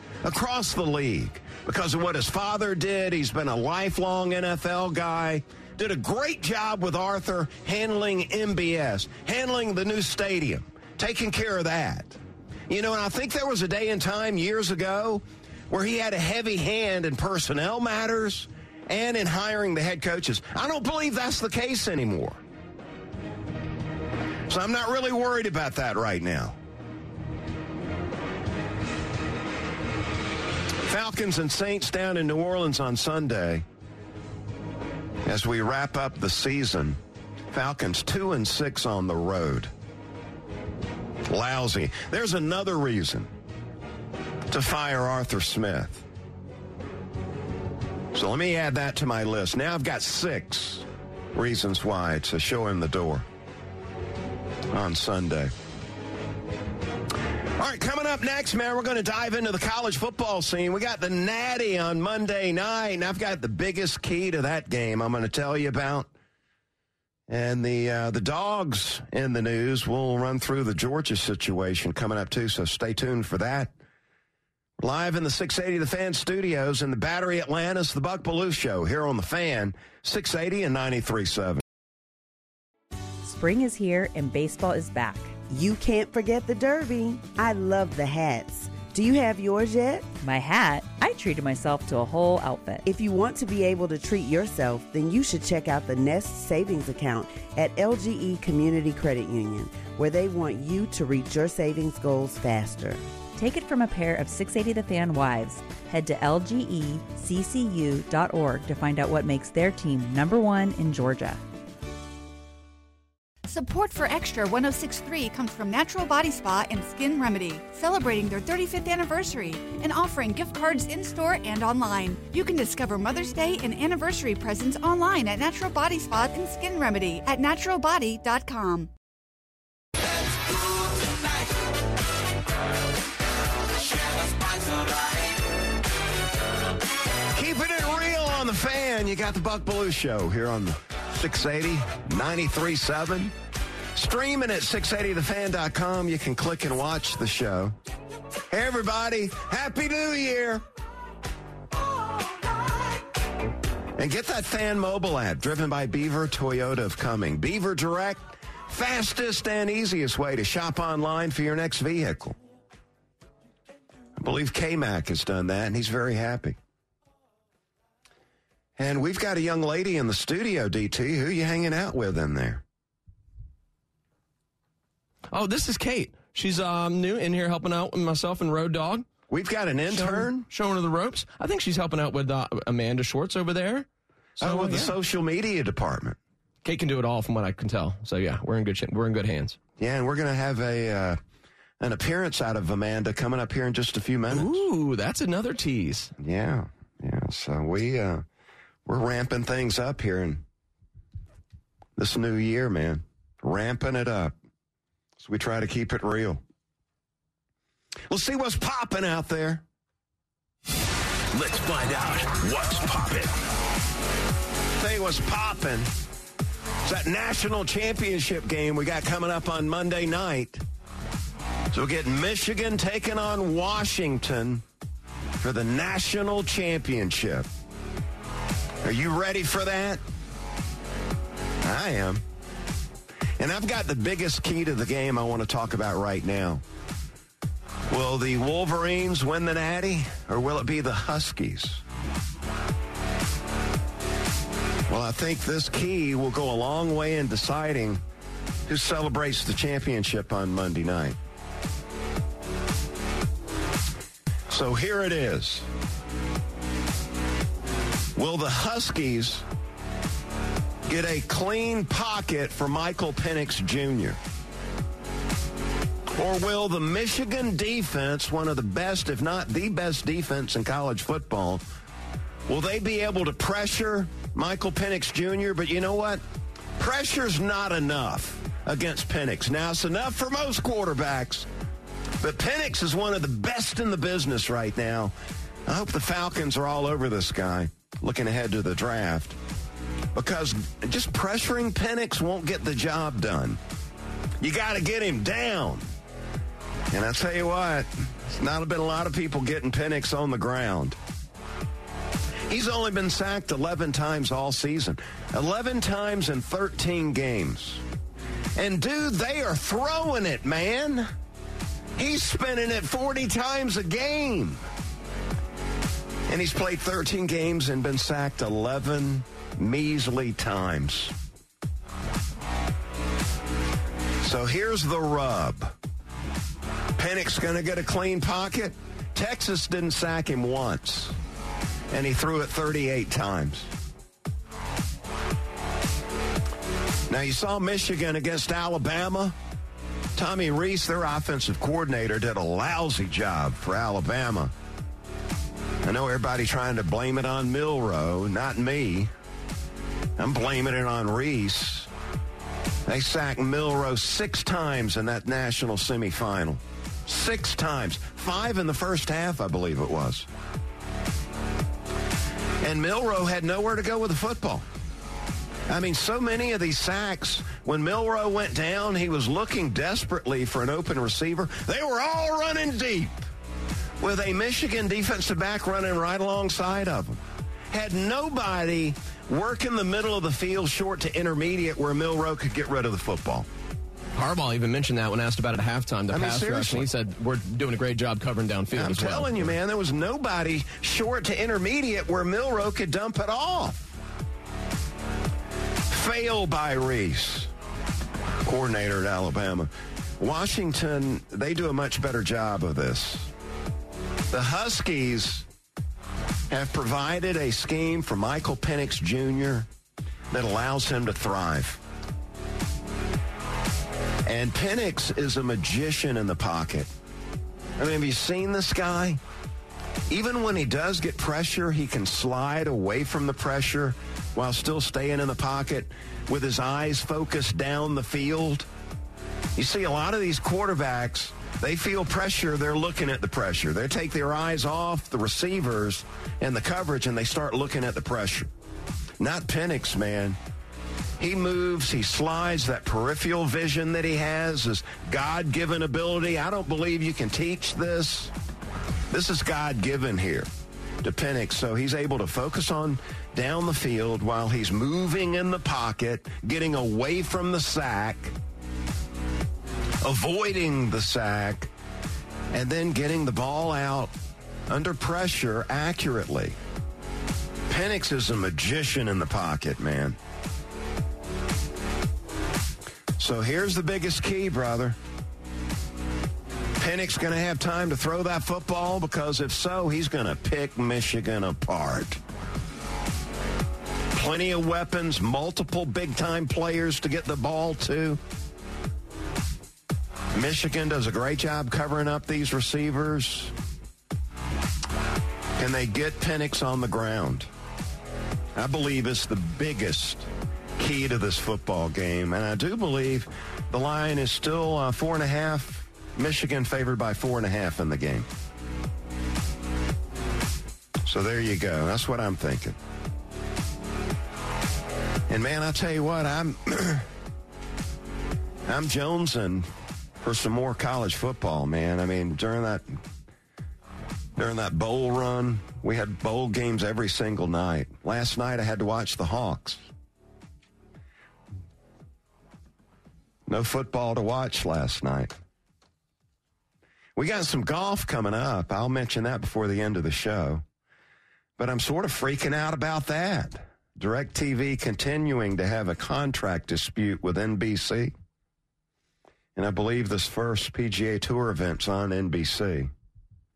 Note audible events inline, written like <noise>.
across the league because of what his father did. He's been a lifelong NFL guy. Did a great job with Arthur handling MBS, handling the new stadium, taking care of that. You know, and I think there was a day and time years ago where he had a heavy hand in personnel matters and in hiring the head coaches. I don't believe that's the case anymore. So I'm not really worried about that right now. Falcons and Saints down in New Orleans on Sunday. As we wrap up the season, Falcons 2 and 6 on the road. Lousy. There's another reason to fire Arthur Smith. So let me add that to my list. Now I've got six reasons why to show him the door on Sunday. All right, coming up next, man, we're going to dive into the college football scene. We got the Natty on Monday night, and I've got the biggest key to that game I'm going to tell you about. And the uh, the dogs in the news. We'll run through the Georgia situation coming up too, so stay tuned for that. Live in the 680 The Fan studios in the Battery Atlanta's, the Buck Belue Show here on the Fan, 680 and 93.7. Spring is here and baseball is back. You can't forget the Derby. I love the hats. Do you have yours yet? My hat? I treated myself to a whole outfit. If you want to be able to treat yourself, then you should check out the Nest Savings Account at LGE Community Credit Union, where they want you to reach your savings goals faster. Take it from a pair of 680 The Fan wives. Head to lgeccu.org to find out what makes their team number one in Georgia. Support for Extra 1063 comes from Natural Body Spa and Skin Remedy, celebrating their 35th anniversary and offering gift cards in store and online. You can discover Mother's Day and anniversary presents online at Natural Body Spa and Skin Remedy at naturalbody.com. Keeping it real on the fan. You got the Buck Belue Show here on the 680 93.7. Streaming at 680thefan.com. You can click and watch the show. Hey, everybody. Happy New Year. And get that fan mobile app driven by Beaver Toyota of Cumming. Beaver Direct, fastest and easiest way to shop online for your next vehicle. I believe K-Mac has done that, and he's very happy. And we've got a young lady in the studio, DT. Who you hanging out with in there? Oh, this is Kate. She's um, new in here helping out with myself and Road Dog. We've got an intern showing, showing her the ropes. I think she's helping out with uh, Amanda Schwartz over there. So, oh, with yeah. the social media department. Kate can do it all, from what I can tell. So yeah, we're in good sh- we're in good hands. Yeah, and we're gonna have a uh, an appearance out of Amanda coming up here in just a few minutes. Ooh, that's another tease. Yeah, yeah. So we uh, we're ramping things up here in this new year, man. Ramping it up. So we try to keep it real. We'll see what's popping out there. Let's find out what's popping. You what's popping. It's that national championship game we got coming up on Monday night. So we'll get Michigan taking on Washington for the national championship. Are you ready for that? I am. And I've got the biggest key to the game I want to talk about right now. Will the Wolverines win the Natty, or will it be the Huskies? Well, I think this key will go a long way in deciding who celebrates the championship on Monday night. So here it is. Will the Huskies get a clean pocket for Michael Penix Jr.? Or will the Michigan defense, one of the best, if not the best defense in college football, will they be able to pressure Michael Penix Jr.? But you know what? Pressure's not enough against Penix. Now, it's enough for most quarterbacks, but Penix is one of the best in the business right now. I hope the Falcons are all over this guy looking ahead to the draft because just pressuring Penix won't get the job done. You got to get him down. And I tell you what, it's not been a lot of people getting Penix on the ground. He's only been sacked 11 times all season, 11 times in 13 games. And dude, they are throwing it, man. He's spinning it 40 times a game. And he's played 13 games and been sacked 11 measly times. So here's the rub. Penix going to get a clean pocket. Texas didn't sack him once, and he threw it 38 times. Now, you saw Michigan against Alabama. Tommy Rees, their offensive coordinator, did a lousy job for Alabama. I know everybody trying to blame it on Milroe, not me. I'm blaming it on Rees. They sacked Milroe six times in that national semifinal. Six times. Five in the first half, I believe it was. And Milroe had nowhere to go with the football. I mean, so many of these sacks, when Milroe went down, he was looking desperately for an open receiver. They were all running deep with a Michigan defensive back running right alongside of him. Had nobody work in the middle of the field short to intermediate where Milroe could get rid of the football. Harbaugh even mentioned that when asked about it at halftime, the I mean, pass rush, and he said, we're doing a great job covering downfield I'm as well. telling you, man, there was nobody short to intermediate where Milroe could dump it off. Fail by Rees, coordinator at Alabama. Washington, they do a much better job of this. The Huskies have provided a scheme for Michael Penix Jr. that allows him to thrive. And Penix is a magician in the pocket. I mean, have you seen this guy? Even when he does get pressure, he can slide away from the pressure while still staying in the pocket with his eyes focused down the field. You see, a lot of these quarterbacks, they feel pressure, they're looking at the pressure. They take their eyes off the receivers and the coverage and they start looking at the pressure. Not Penix, man. He moves, he slides. That peripheral vision that he has is God given ability. I don't believe you can teach this. This is God given here to Penix. So he's able to focus on down the field while he's moving in the pocket, getting away from the sack, avoiding the sack, and then getting the ball out under pressure accurately. Penix is a magician in the pocket, man. So here's the biggest key, brother. Penix going to have time to throw that football because if so, he's going to pick Michigan apart. Plenty of weapons, multiple big time players to get the ball to. Michigan does a great job covering up these receivers. And they get Penix on the ground. I believe it's the biggest key to this football game. And I do believe the line is still uh, four and a half. Michigan favored by four and a half in the game. So there you go. That's what I'm thinking. And man, I'll tell you what, I'm <clears throat> I'm jonesing for some more college football, man. I mean, during that during that bowl run, we had bowl games every single night. Last night I had to watch the Hawks. No football to watch last night. We got some golf coming up. I'll mention that before the end of the show. But I'm sort of freaking out about that. DirecTV continuing to have a contract dispute with NBC. And I believe this first PGA Tour event's on NBC.